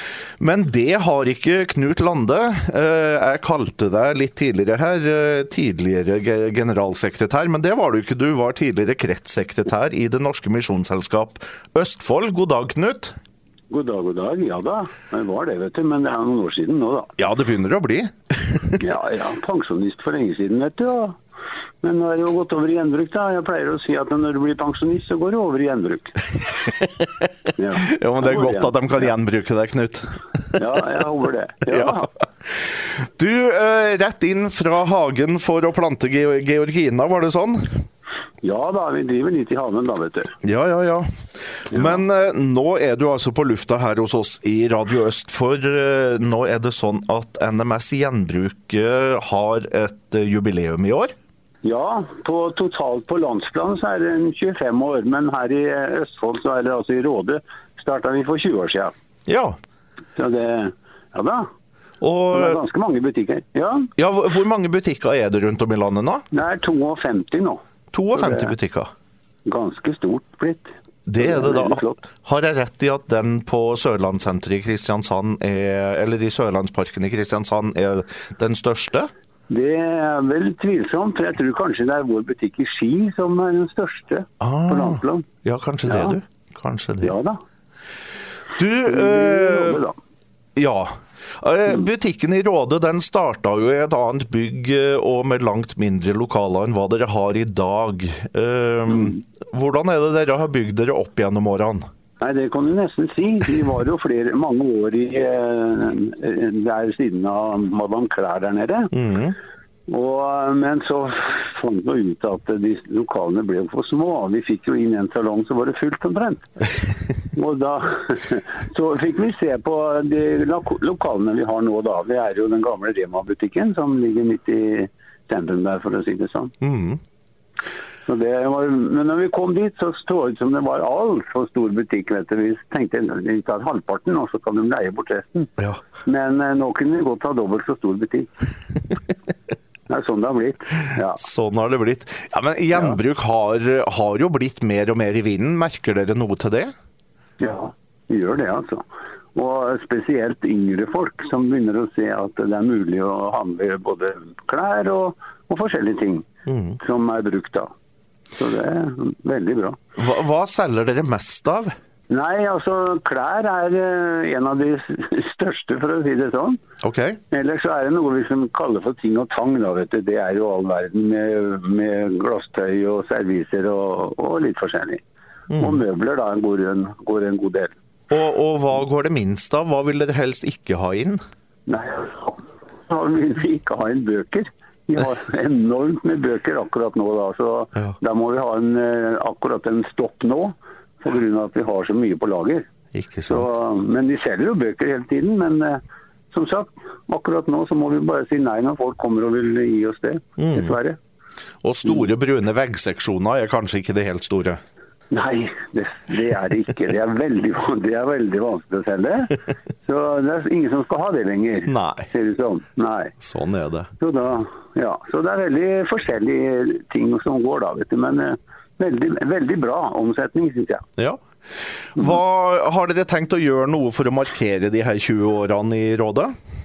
Men det har ikke Knut Lande. Eh, Jeg kalte deg litt tidligere her eh, tidligere ge- generalsekretær, men det var du ikke. Du var tidligere kretssekretær i Det norske misjonsselskap Østfold. God dag, Knut. God dag, god dag. Ja da. Men var det, vet du. Men det er noen år siden nå, da. Ja, det begynner å bli. Ja, ja. Pensjonist for lenge siden, vet du. og- Men nå er det jo gått over i gjenbruk, da. Jeg pleier å si at når du blir pensjonist, så går det over i gjenbruk. Ja, Jo, men Det er Da går godt at de kan igjen. gjenbruke deg, Knut. Ja, jeg håper det. Ja. Ja. Du, eh, rett inn fra hagen for å plante ge georgina, var det sånn? ja da, vi driver litt i haven da, vet du. Ja, ja, ja. Men eh, nå er du altså på lufta her hos oss i Radio Øst, for eh, nå er det sånn at NMS Gjenbruk eh, har et eh, jubileum i år. Ja, på, totalt på landsplan så er det en 25 år, men her i eh, Østfold, så er det altså i Råde, starta vi for 20 år siden. Ja. Så det Ja da. Det er Og ganske mange butikker. Ja, ja, hvor hvor mange butikker er det rundt om i landet nå? det er 52 nå. 52 Det er- butikker. Ganske stort blitt. Det er det Det er veldig da. flott. Har jeg rett i at den på Sørlandssenteret i Kristiansand, er, eller i Sørlandsparken i Kristiansand, er den største? Det er vel tvilsomt, for jeg tror kanskje det er vår butikk i Ski som er den største Ah. på landsplan. Ja, kanskje Ja. det, du. Kanskje det. Ja da. Du, Det eh, jobber da. ja. Eh, Butikken i Råde den starta jo i et annet bygg eh, og med langt mindre lokaler enn hva dere har i dag. Eh, Hvordan er det dere har bygd dere opp gjennom årene? Nei, det kan du nesten si. Vi var jo flere, mange år i, eh, der siden av Madame Klær der nede. Og, men så fant vi ut at de lokalene ble jo for små. Vi fikk jo inn en salong, så var det fullt omtrent. Og da så fikk vi se på de lok- lokalene vi har nå, da. Vi er jo den gamle Rema-butikken som ligger midt i sentrum der, for å si det sånn. Mhm. Så det var, men når vi kom dit, så så det ut som det var altfor stor butikk. vet du. Vi tenkte vi tar halvparten, og så kan de leie bort resten. Ja. Men eh, nå kunne vi godt ha dobbelt så stor butikk. Det er sånn det har blitt. Ja. Sånn har det blitt. Ja, Men gjenbruk har, har jo blitt mer og mer i vinden. Merker dere noe til det? ja, vi gjør det, altså. Og spesielt yngre folk som begynner å se at det er mulig å handle både klær og, og forskjellige ting som er brukt da. Så det er veldig bra. Hva, hva selger dere mest av? Nei, altså klær er eh, en av de s- største, for å si det sånn. Ok. Ellers så er det noe vi som kaller for ting og tang. da, vet du. Det er jo all verden med, med glasstøy og serviser og, og litt forskjellig. Og møbler da går en, går en god del. Og, og hva går det minst av? Hva vil dere helst ikke ha inn? Nei, altså, så vil vi ikke ha inn bøker. Vi har enormt med bøker akkurat nå, da, så Ja. da må vi ha en, eh, akkurat en stopp nå. Pga. at vi har så mye på lager. Ikke Så, sant? men de selger jo bøker hele tiden. Men eh, som sagt, akkurat nå så må vi bare si nei når folk kommer og vil gi oss det. Dessverre. Og store brune veggseksjoner er kanskje ikke det helt store. Nei, det, det er det ikke. Det er, veldig, van- det er veldig vanskelig å selge. Så det er ingen som skal ha det lenger. Nei. Ser det ut som. Nei. Sånn er det. Så, da, ja. så det er veldig forskjellige ting som går da, vet du. Men eh, veldig, veldig bra omsetning, syns jeg. Ja. Hva Har dere tenkt å gjøre noe for å markere de her 20 årene i rådet?